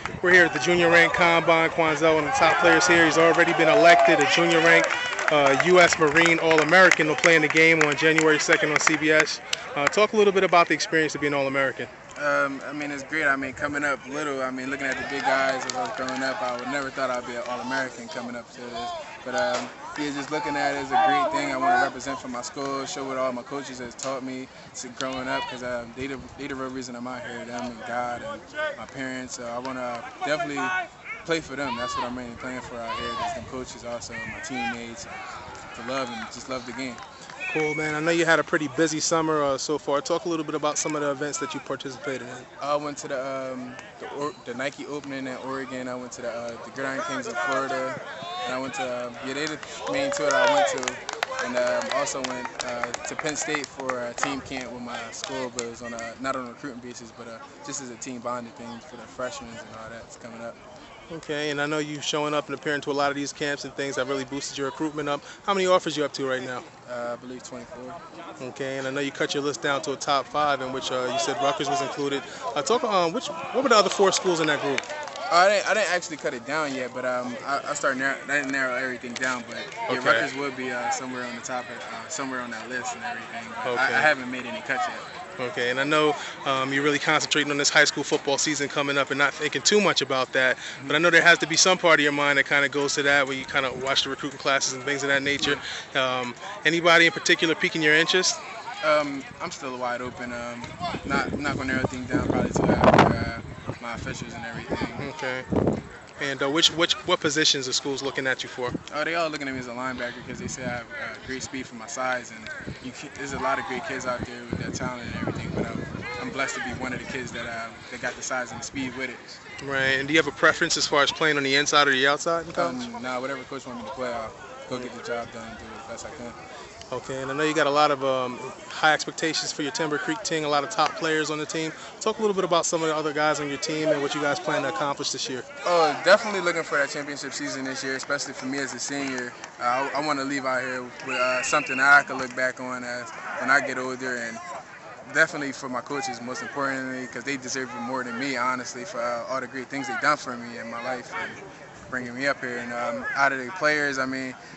We're here at the junior rank combine. Quanzell, one of the top players here. He's already been elected a junior rank uh, U.S. Marine All-American. Will play in the game on January 2nd on CBS. Uh, talk a little bit about the experience of being All-American. Um, I mean, it's great. I mean, coming up little, I mean, looking at the big guys as I was growing up, I would never thought I'd be an All-American coming up to this. But um, yeah, just looking at it is a great thing. I want to represent for my school, show what all my coaches has taught me to growing up, because um, they, the, they the real reason I'm out here, them and God and my parents. So I want to definitely play for them. That's what I'm mainly playing for out here. There's them coaches also, my teammates, to love and just love the game. Cool, man. I know you had a pretty busy summer uh, so far. Talk a little bit about some of the events that you participated in. I went to the um, the, the, Nike opening in Oregon. I went to the, uh, the Gridiron Kings in Florida. And I went to, um, yeah, they the main tour that I went to. And um, also went uh, to Penn State for a team camp with my school, but it was on a, not on a recruiting basis, but uh, just as a team bonding thing for the freshmen and all that's coming up. Okay, and I know you showing up and appearing to a lot of these camps and things that really boosted your recruitment up. How many offers you up to right now? Uh, I believe 24. Okay, and I know you cut your list down to a top five, in which uh, you said Rutgers was included. Uh, talk um, which what were the other four schools in that group? Oh, I didn't, I didn't actually cut it down yet, but um, I, I started narrow, I didn't narrow everything down. But yeah, okay. Rutgers would be uh, somewhere on the top, of, uh, somewhere on that list and everything. Okay. I, I haven't made any cuts yet. Okay, and I know um, you're really concentrating on this high school football season coming up and not thinking too much about that. Mm-hmm. But I know there has to be some part of your mind that kind of goes to that, where you kind of watch the recruiting classes and things of that nature. Um, anybody in particular piquing your interest? Um, I'm still wide open. Um, not I'm not gonna narrow things down probably till after uh, my officials and everything. Okay. And uh, which which what positions are schools looking at you for? Oh, they all looking at me as a linebacker because they say I have uh, great speed for my size, and you there's a lot of great kids out there with that talent and everything. But I'm, I'm blessed to be one of the kids that uh, that got the size and the speed with it. Right. And do you have a preference as far as playing on the inside or the outside? Um, nah, whatever coach wants me to play, I'll go get the job done and do it as best I can. Okay, and I know you got a lot of um, high expectations for your Timber Creek team, a lot of top players on the team. Talk a little bit about some of the other guys on your team and what you guys plan to accomplish this year. Oh, definitely looking for that championship season this year, especially for me as a senior. Uh, I, I want to leave out here with uh, something I can look back on as when I get older and definitely for my coaches, most importantly, because they deserve it more than me, honestly, for uh, all the great things they've done for me in my life and bringing me up here. And um, out of the players, I mean,